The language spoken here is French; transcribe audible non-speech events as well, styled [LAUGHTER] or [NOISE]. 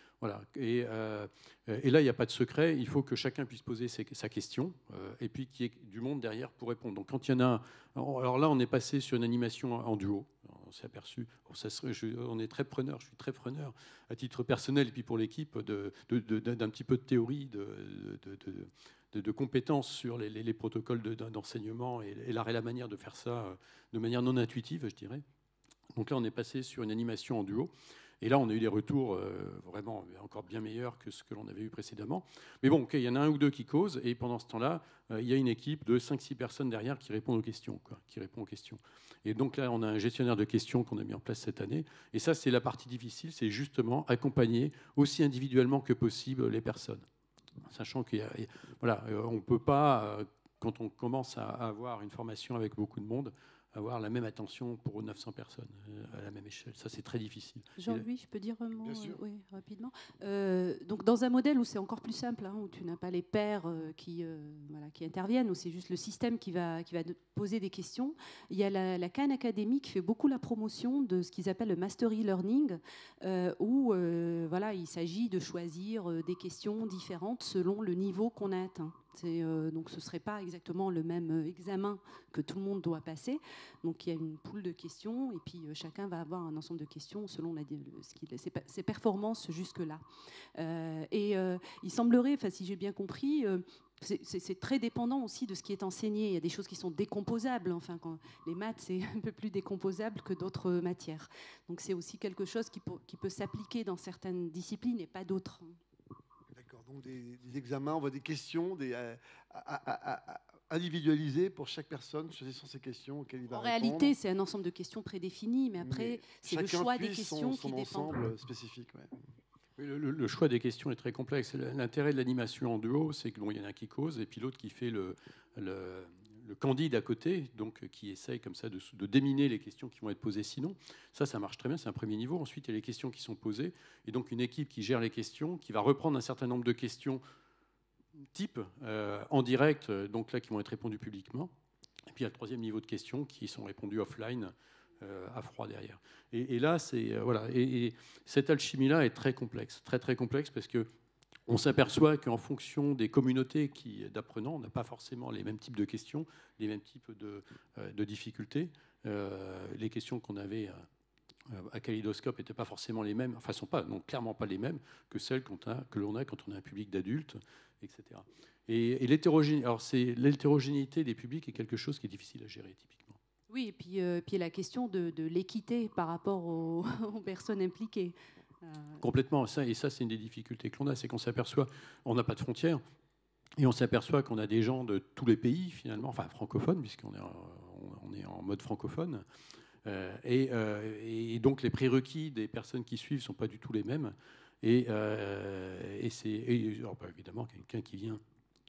Voilà. Et, euh, et, là, il n'y a pas de secret. Il faut que chacun puisse poser sa question et puis qu'il y ait du monde derrière pour répondre. Donc, quand il y en a. Alors là, on est passé sur une animation en duo on s'est aperçu, on est très preneur, je suis très preneur à titre personnel et puis pour l'équipe d'un petit peu de théorie, de, compétences sur les, protocoles d'enseignement et, et, la, manière de faire ça euh, de manière non intuitive, je dirais. Donc là, on est passé sur une animation en duo. Et là, on a eu des retours euh, vraiment encore bien meilleurs que ce que l'on avait eu précédemment. Mais bon, il y en a un ou deux qui causent, et pendant ce temps-là, euh, il y a une équipe de 5-6 personnes derrière qui répondent aux questions. qui répond aux questions. Et donc là, on a un gestionnaire de questions qu'on a mis en place cette année. Et ça, c'est la partie difficile, c'est justement accompagner aussi individuellement que possible les personnes. Sachant qu'on voilà, euh, on ne peut pas, quand on commence à avoir une formation avec beaucoup de monde, avoir la même attention pour 900 personnes euh, à la même échelle. Ça, c'est très difficile. Jean-Louis, je peux dire un mot euh, oui, rapidement. Euh, donc, dans un modèle où c'est encore plus simple, hein, où tu n'as pas les pairs qui, voilà, qui interviennent, où c'est juste le système qui va, qui va poser des questions, il y a la, la Cannes Academy qui fait beaucoup la promotion de ce qu'ils appellent le Mastery Learning, où voilà, il s'agit de choisir des questions différentes selon le niveau qu'on a atteint. Euh, donc ce ne serait pas exactement le même euh, examen que tout le monde doit passer. Donc il y a une poule de questions et puis euh, chacun va avoir un ensemble de questions selon la, ce ses, performances jusque-là. et il semblerait, si j'ai bien compris, c'est très dépendant aussi de ce qui est enseigné. Il y a des choses qui sont décomposables. Enfin, les maths, c'est [LAUGHS] un peu plus décomposable que d'autres matières. Donc c'est aussi quelque chose qui peut s'appliquer dans certaines disciplines et pas d'autres donc des, examens, on voit des questions des, euh, individualisées pour chaque personne, choisissant ses questions auxquelles il va en réalité, c'est un ensemble de questions prédéfinies, mais après, c'est le choix des questions son, qui dépend. ensemble spécifique. le, choix des questions est très complexe. L'intérêt de l'animation en duo, c'est qu'il bon, y en a un qui cause et puis l'autre qui fait le, le candide à côté, donc euh, qui essaye comme ça de, déminer les questions qui vont être posées sinon. Ça, ça marche très bien, c'est un premier niveau. Ensuite, il y a les questions qui sont posées, et donc une équipe qui gère les questions, qui va reprendre un certain nombre de questions type euh, en direct, euh, donc là qui vont être répondues publiquement. Et puis il y a le troisième niveau de questions qui sont répondues offline. à froid derrière. Et, là, c'est voilà. Et, cette alchimie-là est très complexe, très très complexe parce que On s'aperçoit qu'en fonction des communautés d'apprenants, on n'a pas forcément les mêmes types de questions, les mêmes types de, de difficultés. les questions qu'on avait à Kaleidoscope n'étaient pas forcément les mêmes, enfin, sont pas, non, clairement pas les mêmes que celles que l'on a quand on a un public d'adultes, etc. Et, et l'hétérogénéité des publics est quelque chose qui est difficile à gérer, typiquement. Oui, et puis, euh, puis la question de, l'équité par rapport aux, [LAUGHS] personnes impliquées. Euh, Complètement, ça, et ça, c'est une des difficultés que l'on a, c'est qu'on s'aperçoit, on n'a pas de frontières, et on s'aperçoit qu'on a des gens de tous les pays, finalement, enfin francophones, puisqu'on est, en mode francophone, euh, et, donc les prérequis des personnes qui suivent ne sont pas du tout les mêmes. Et, c'est évidemment quelqu'un qui vient